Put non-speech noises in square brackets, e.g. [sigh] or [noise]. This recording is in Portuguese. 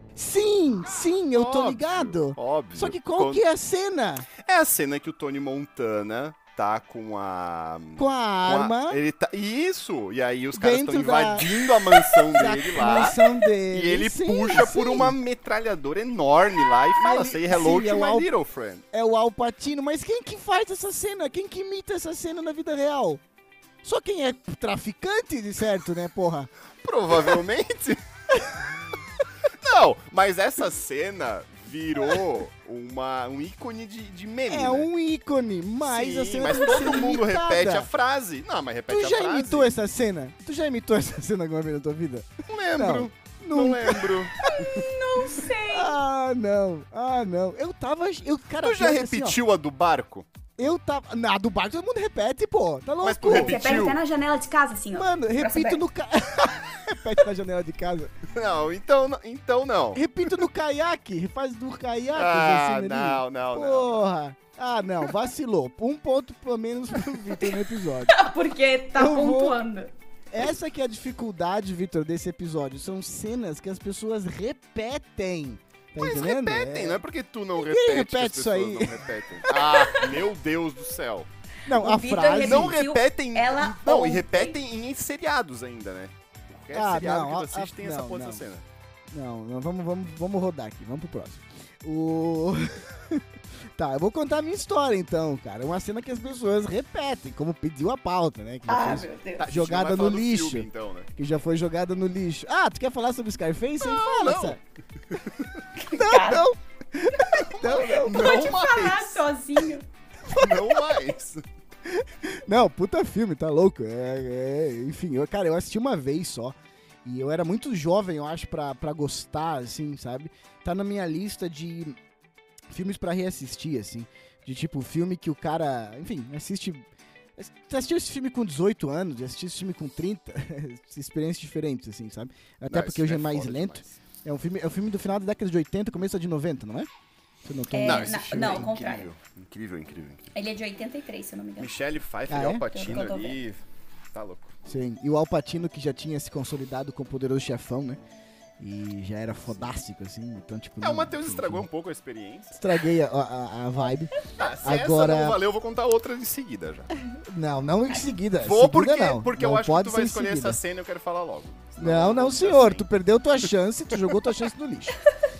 Sim, sim, eu tô Óbvio, ligado. Óbvio. Só que qual Quando- que é a cena? É a cena que o Tony Montana tá com a. Com a com a- arma ele tá, isso! E aí os caras estão Dentro da- invadindo a mansão [laughs] dele lá. mansão dele. E ele Sim, puxa por sim. uma metralhadora enorme lá e fala: ele- Say hello sim, to é my Al- little friend. É o Alpatino, mas quem que faz essa cena? Quem que imita essa cena na vida real? Só quem é traficante, de certo, né, porra? Provavelmente. [laughs] Não, mas essa cena virou uma, um ícone de, de meme. É né? um ícone, mas a Sim, cena mas que todo ser mundo imitada. repete a frase. Não, mas repete Tu a já frase. imitou essa cena? Tu já imitou essa cena alguma vez na tua vida? Não lembro. Não, Nunca. lembro. [laughs] Não sei. Ah, não. Ah, não. Eu tava. Eu, cara, Tu já assim, repetiu a do barco? Eu tava. Na do barco todo mundo repete, pô. Tá louco? Mas tu Você repetiu? pega até na janela de casa, assim, ó. Mano, repito no ca... [laughs] Repete na janela de casa. Não, então, então não. Repito no caiaque. Faz do caiaque. Ah, assim, ali. não, não, não. Porra. Ah, não. Vacilou. Um ponto pelo menos pro Vitor no episódio. [laughs] Porque tá Eu vou- pontuando. Essa que é a dificuldade, Vitor, desse episódio. São cenas que as pessoas repetem. Tá Mas entendendo? repetem, É- não é porque tu não Ninguém repete, que repete isso aí. não repetem. Ah, meu Deus do céu. Não, O a Vitor frase. repetiu Não repetem. ela não, ontem. e repetem em seriados ainda, né? Qualquer Ah, seriado não, que a- tu assiste a- tem essa não, porra não. dessa cena. Não, não, vamos, vamos, vamos rodar aqui, vamos pro próximo. O. [laughs] tá, eu vou contar a minha história então, cara. É uma cena que as pessoas repetem, como pediu a pauta, né? Que Ah, meu Deus. Tá, Jogada não no lixo. filme, então, né? que já foi jogada no lixo. Ah, tu quer falar sobre Scarface? Aí fala, não. Sá. [laughs] Cara, Não, [laughs] não, não. Pode Não falar mais. sozinho. Não mais. Não, puta filme, tá louco? É, é, enfim, eu, cara, eu assisti uma vez só. E eu era muito jovem, eu acho, pra, pra gostar, assim, sabe? Tá na minha lista de filmes pra reassistir, assim. De tipo, filme que o cara, enfim, assiste. Você assistiu esse filme com 18 anos, assistiu esse filme com 30, [laughs] experiências diferentes, assim, sabe? Até Não, porque hoje é filme mais lento. demais. É um filme, é um filme do final da década de 80, começo de 90, não é? Se eu não tô É. Não, esse na- filme não, é ao contrário. incrível. Incrível, incrível, incrível. Ele é de 83, se eu não me engano. Michelle Pfeiffer Ah, e é? Al Pacino ali. Tá louco. Sim, e o Alpatino que já tinha se consolidado com o poderoso chefão, né? E já era fodástico, assim, então, tipo... É, o Matheus estragou um pouco a experiência. Estraguei a, a, a vibe. Ah, se Agora- essa não valeu, eu vou contar outra em seguida já. Não, não em seguida. Vou seguida porque, não. porque não eu acho que tu vai escolher essa cena e eu quero falar logo. Senão Não, não, senhor. assim. Tu perdeu tua chance, tu jogou tua chance no lixo.